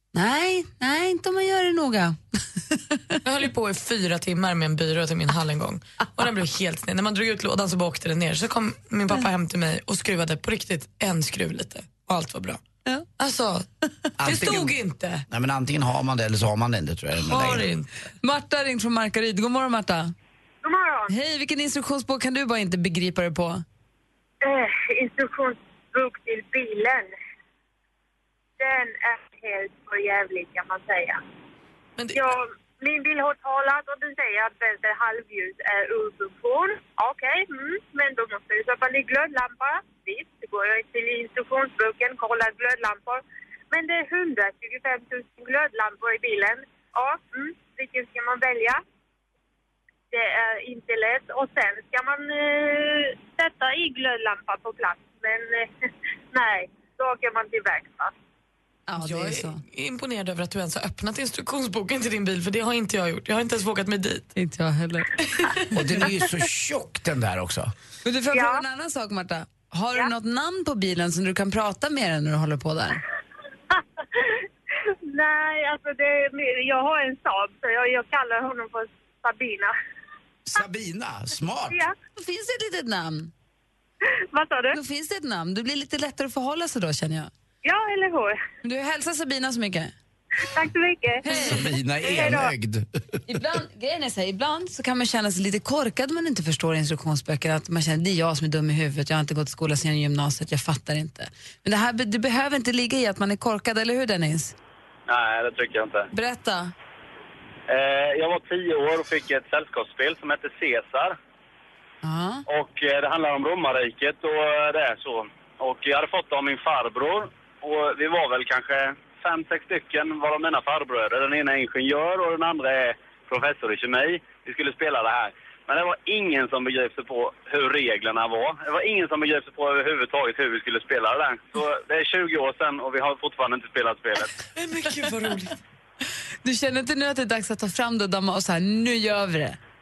Nej, nej, inte om man gör det noga. Jag höll ju på i fyra timmar med en byrå till min hall en gång. Och den blev helt sned. När man drog ut lådan så bara åkte den ner. Så kom min pappa hem till mig och skruvade på riktigt en skruv lite. Och allt var bra. Ja. Alltså, det Antingen- stod inte. Nej men antingen har man det eller så har man det inte tror jag. Har det inte. Marta ringt från Markaryd. God morgon, Marta. Morgon. Hej, vilken instruktionsbok kan du bara inte begripa dig på? Eh, instruktionsbok till bilen. Den är helt för jävlig kan man säga. Men det, Ja, min bil har talat och den säger att vänster halvljus är ur funktion. Okej, mm, men då måste du köpa ny glödlampa. Visst, det går jag till instruktionsboken, kollar glödlampor. Men det är 125 000 glödlampor i bilen. Ja, mm, vilken ska man välja? Det är inte lätt. Och sen ska man eh, sätta i glödlampa på plats. Men eh, nej, då åker man till verkstad. Ja, det jag är så. är imponerad över att du ens har öppnat instruktionsboken till din bil för det har inte jag gjort. Jag har inte ens vågat mig dit. Inte jag heller. Och den är ju så tjock den där också. Men du, får jag Ja. fråga en annan sak, Marta? Har Ja. du något namn på bilen som du kan prata med den när du håller på där? nej, alltså det, jag har en Saab så jag, jag kallar honom för Sabina. Sabina, smart. Ja, Det finns ett litet namn. Vad sa du? Då finns det ett namn. Det blir lite lättare att förhålla sig då känner jag. Ja, eller hur? Du hälsar Sabina så mycket. Tack så mycket. Sabina Hej då. enögd. Ibland, grejen är så här, ibland så kan man känna sig lite korkad om man inte förstår instruktionsböcker. Att man känner det är jag som är dum i huvudet, jag har inte gått i skola sedan gymnasiet, jag fattar inte. Men det här det behöver inte ligga i att man är korkad, eller hur Dennis? Nej, det tycker jag inte. Berätta. Eh, jag var tio år och fick ett sällskapsspel som hette Caesar. Och eh, det handlar om romarriket och eh, det är så. Och jag hade fått det av min farbror. Och vi var väl kanske fem, sex stycken, varav mina farbröder. Den ena är ingenjör och den andra är professor i kemi. Vi skulle spela det här. Men det var ingen som begrep sig på hur reglerna var. Det var ingen som begrep sig på överhuvudtaget hur vi skulle spela det där. Så det är 20 år sedan och vi har fortfarande inte spelat spelet. Men gud vad roligt. Du känner inte nu att det är dags att ta fram det och så här, nu gör vi det?